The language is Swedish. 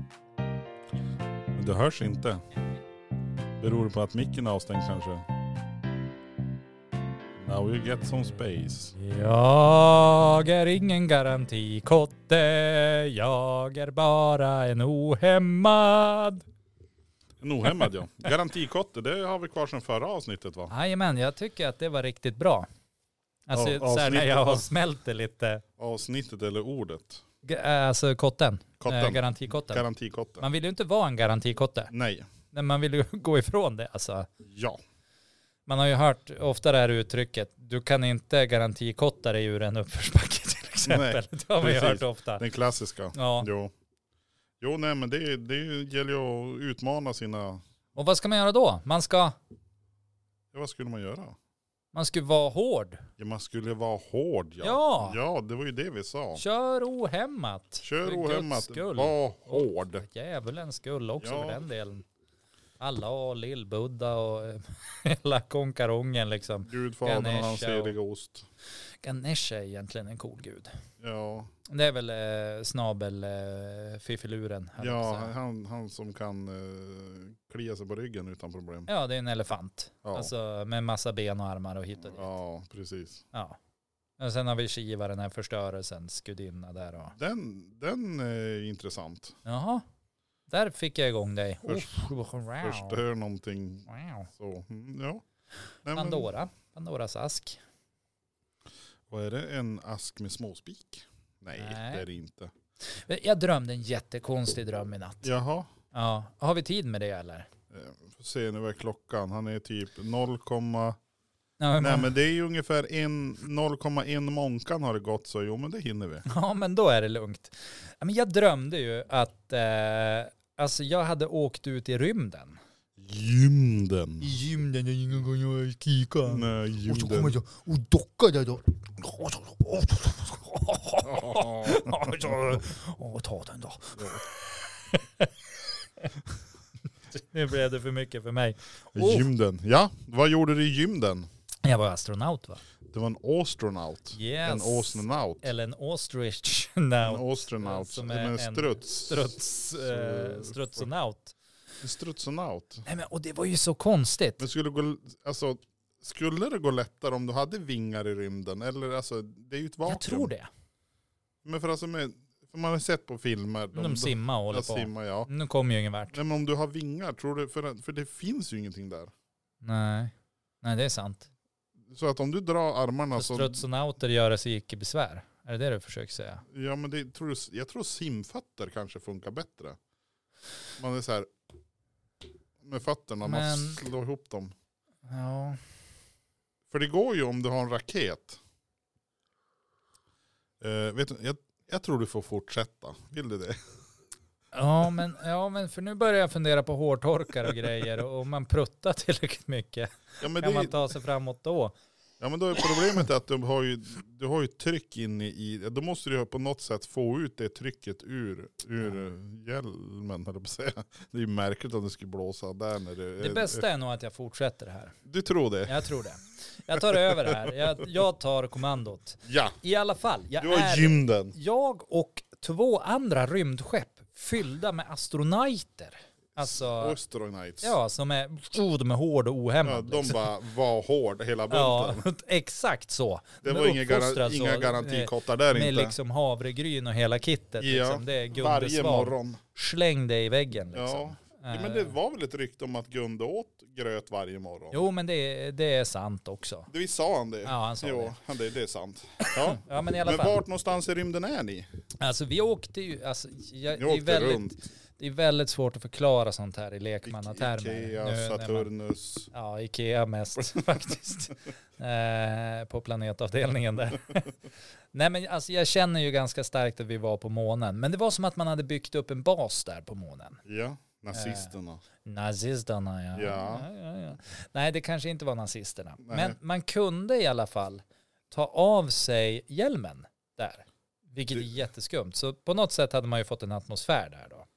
Men det hörs inte. Beror det på att micken är avstängd kanske? Now you get some space. Jag är ingen garantikotte, jag är bara en ohämmad. En ohämmad ja. Garantikotte, det har vi kvar sedan förra avsnittet va? Jajamän, jag tycker att det var riktigt bra. Alltså Ja, så här när avsnittet, jag va? har smält det lite. Avsnittet eller ordet? G- Alltså kotten, Eh, Kotten. garantikotten. Garantikotte. man vill ju inte vara en garantikotte. Nej. Nej, Man vill ju gå ifrån det alltså. Ja. Man har ju hört ofta det här uttrycket, du kan inte garantikotta dig ur en uppförsbacke till exempel. det har man ju precis. hört ofta. Den klassiska. Ja. Jo. Jo nej men det, det gäller ju att utmana sina... Och vad ska man göra då? Man ska, Ja, vad skulle man göra? man ska vara hård. Ja, man skulle vara hård ja. Ja. Ja det var ju det vi sa. Kör ohämmat. Kör För Guds ohämmat, skull. var hård. Djävulens skull också Ja. för den delen. Alla och Lill-Buddha och eh, hela konkarongen liksom. Gudfadern och hans Ganesha och- heliga ost. Ganesha är egentligen en cool gud. Ja, Det är väl eh, snabel eh, fiffiluren. höll jag ja på att säga. han, han som kan eh, klia sig på ryggen utan problem. ja, det är en elefant. Ja, Alltså med massa ben och armar och hit och dit. ja precis. Ja. Och sen har vi Shiva, den här förstörelsens gudinna där. Och... Den, den är intressant. Jaha, där fick jag igång dig. Först- Uff, wow. Förstör någonting Wow. så. Mm, ja. Nej, men, Pandora, Pandoras ask. vad är det? En ask med småspik? Nej, Nej. det är det inte. Eh, Jag drömde en jättekonstig dröm i natt. Jaha. Ja, har vi tid med det eller? Eh, Får se nu vad är klockan. Han är typ 0, Ja men, nej men det är ju ungefär en- 0,1 månkan har det gått så jo men det hinner vi. ja, men då är det lugnt. Ja, men jag drömde ju att eh, alltså jag hade åkt ut i rymden. Gymden. rymden, jag gick och kikade. Nej, gymden. jag och dockade då. Ja. Åh, ta den då. Nu blev det för mycket för mig. Oh. Gymden. Ja, vad gjorde du i gymden? Jag var astronaut va? Det var en astronaut. Yes. En astronaut. Eller en ostrich. En Now. astronaut. Som Som är en en struts. Struts, eh, strutsonaut. En strutsonaut. Nej men och det var ju så konstigt. Men skulle, gå, alltså, skulle det gå lättare om du hade vingar i rymden? Eller alltså, det är ju ett vakuum. Jag tror det. Men för alltså med, för man har ju sett på filmer. De, simmar och håller ja, på. simmar, ja. Nu kommer ju ingen vart. Nej men om du har vingar, tror du, för, för det finns ju ingenting där. Nej. Nej det är sant. Så att om du drar armarna För så... Strutsonauter göra sig icke besvär. Är det det du försöker säga? Ja men det, tror du, jag tror simfötter kanske funkar bättre. Man är så här med fötterna, man Men- slår ihop dem. Ja. För det går ju om du har en raket. Eh, vet du, jag, jag tror du får fortsätta. Vill du det? Ja men, ja men för nu börjar jag fundera på hårtorkar och grejer och om man pruttar tillräckligt mycket Ja men, det, kan man är- ta sig framåt då? ja, men då är problemet att du har ju, du har ju tryck in i- i... Då måste du ju på något sätt få ut det trycket ur, ur hjälmen, höll jag på att säga. Det är ju märkligt om det skulle blåsa där när det... Det bästa är nog att jag fortsätter här. Du tror det? Jag tror det. Jag tar över det här. Jag, jag tar kommandot. Ja! I alla fall, jag Du har är gymden. jag och två andra rymdskepp fyllda med astronauter. Alltså, Österonites. ja, som är, oh, de är hård och ohämmad. Ja, de liksom. bara var hård hela ja, bunten. exakt så. det De är var inga, uppfostrad gar- så, inga eh, garantikottar där Med inte. liksom havregryn och hela kittet. Ja, liksom. Det är Gunde Varje Svan. morgon. Släng dig i väggen liksom. Ja. Ja, men det var väl ett rykte om att Gunde åt gröt varje morgon? Jo, men det, det är sant också. Det visst sa han det? Ja, han sa jo, det. Han, det, det är sant. Ja. Ja, men i alla men fall. vart någonstans i rymden är ni? Alltså, vi åkte ju... Alltså, Ni jag, det, är åkte väldigt, runt. det är väldigt svårt att förklara sånt här i lekmannatermer. Ikea, Nu när man- Saturnus. Ja, Ikea mest faktiskt. Eh, på planetavdelningen där. Nej men alltså jag känner ju ganska starkt att vi var på månen. Men det var som att man hade byggt upp en bas där på månen. Ja, nazisterna. Nazisterna ja. Ja. ja, ja, ja. Nej det kanske inte var nazisterna. Nej. Men man kunde i alla fall ta av sig hjälmen där. Vilket Det- är jätteskumt. Så på något sätt hade man ju fått en atmosfär där då.